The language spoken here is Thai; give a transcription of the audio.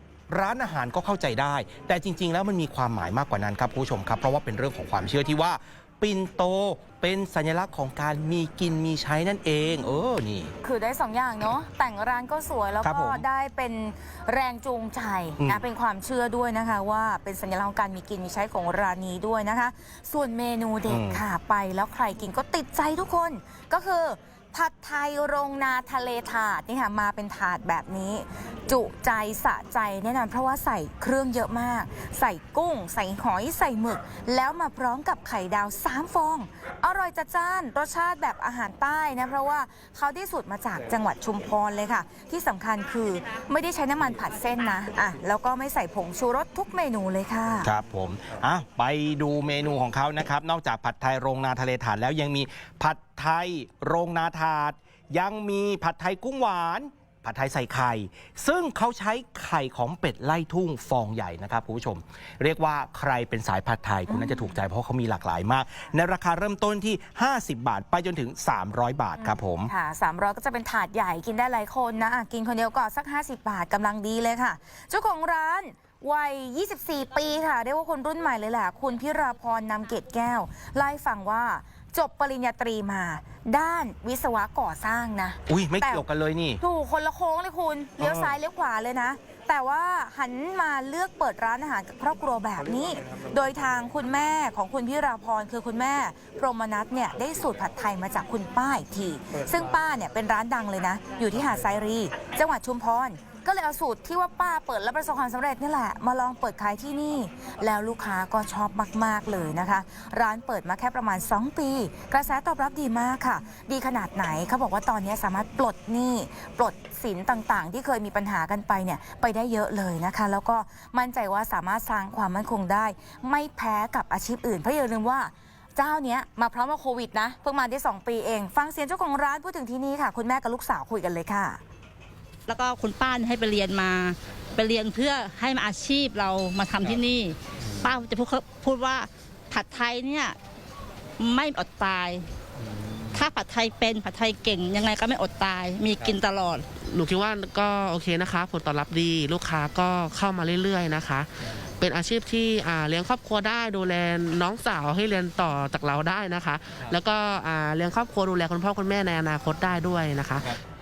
ร้านอาหารก็เข้าใจได้ แต่จริง ๆ แล้วมันมีความหมายมากกว่านั้นครับคุณผู้ชมครับ เพราะว่าเป็นเรื่องของความเชื่อที่ว่า ปิ่นโตเป็นสัญลักษณ์ของการมีกินมีใช้นั่นเอง เออนี่ คือได้สองอย่างเนาะแต่งร้านก็สวยแล้วครับก็ผมได้เป็นแรงจูงใจอืม นะเป็นความเชื่อด้วยนะคะ ว่าเป็นสัญลักษณ์ของการมีกินมีใช้ของร้านนี้ด้วยนะคะ ส่วนเมนูเด็ดค่ะไป แล้วใครกินก็ติดใจทุกคนก็คือ ผัดไทยโรงนาทะเลถาดนี่ค่ะมาเป็นถาดแบบนี้ จุใจสะใจแน่นอนเพราะว่าใส่เครื่องเยอะมาก ใส่กุ้ง ใส่หอยใส่หมึก แล้วมาพร้อมกับไข่ดาว3ฟอง อร่อยจัดจ้านรสชาติแบบอาหารใต้นะเพราะว่าเขาได้สูตรมาจากจังหวัดชุมพรเลยค่ะ ที่สำคัญคือไม่ได้ใช้น้ำมันผัดเส้นนะอะแล้วก็ไม่ใส่ผงชูรสทุกเมนูเลยค่ะครับผมอะไปดูเมนูของเขานะครับนอกจากผัดไทยโรงนาทะเลถาดแล้วยังมีผัดไทยโรงนาถาด ยังมีผัดไทยกุ้งหวาน ผัดไทยใส่ไข่ ซึ่งเขาใช้ไข่ของเป็ดไล่ทุ่งฟองใหญ่นะครับคุณผู้ชม เรียกว่าใครเป็นสายผัดไทยคุณน่าจะถูกใจเพราะเขามีหลากหลายมาก ในราคาเริ่มต้นที่ 50 บาท ไปจนถึง 300 บาทครับผม ค่ะ300 ก็จะเป็นถาดใหญ่กินได้หลายคนนะอะกินคนเดียวก็สัก 50 บาทกำลังดีเลยค่ะ เจ้าของร้านวัย 24 ปีค่ะ เรียกว่าคนรุ่นใหม่เลยแหละ คุณพิราพรนำเกตแก้วเล่ฟังว่า จบปริญญาตรีมา ด้านวิศวะก่อสร้างนะ อุ้ยไม่แต่เกี่ยวกันเลยนี่ ถูกคนละโค้งเลยคุณเลี้ยวเออซ้ายเลี้ยวขวาเลยนะ แต่ว่าหันมาเลือกเปิดร้านอาหารกับครอบครัวแบบนี้ โดยทางคุณแม่ของคุณพิราพรคือคุณแม่พรหมนัทเนี่ยได้สูตรผัดไทยมาจากคุณป้าอีกที ซึ่งป้าเนี่ยเป็นร้านดังเลยนะ อยู่ที่หาดไซรี จังหวัดชุมพร ก็เลยเอาสูตรที่ว่าป้าเปิดแล้วประสบความสำเร็จนี่แหละ มาลองเปิดขายที่นี่ แล้วลูกค้าก็ชอบมาก ๆ เลยนะคะ ร้านเปิดมาแค่ประมาณ 2 ปี กระแสตอบรับดีมากค่ะ ดีขนาดไหนเขาบอกว่าตอนนี้สามารถปลดหนี้ปลดสินต่างๆ ที่เคยมีปัญหากันไปเนี่ยไปได้เยอะเลยนะคะ แล้วก็มั่นใจว่าสามารถสร้างความมั่นคงได้ ไม่แพ้กับอาชีพอื่นเพราะอย่าลืมว่าเจ้าเนี้ยมาพร้อมกับโควิดนะ เพิ่งมาได้ 2 ปีเอง ฟังเสียงเจ้าของร้านพูดถึงที่นี่ค่ะ คุณแม่กับลูกสาวคุยกันเลยค่ะ แล้วก็คุณป้าให้ไปเรียนมา ไปเรียนเพื่อให้มาอาชีพเรามาทำที่นี่ ป้าจะพูดพูดว่าผัดไทยเนี่ยไม่อดตาย ถ้าผัดไทยเป็นผัดไทยเก่ง ยังไงก็ไม่อดตาย มีกินตลอด หนูคิดว่าก็โอเคนะคะ ผลตอบรับดีลูกค้าก็เข้ามาเรื่อยๆนะคะ เป็นอาชีพที่อ่าเลี้ยงครอบครัวได้ดูแลน้องสาวให้เรียนต่อจากเราได้นะคะ แล้วก็อ่าเลี้ยงครอบครัวดูแลคุณพ่อคุณแม่ในอนาคตได้ด้วยนะคะ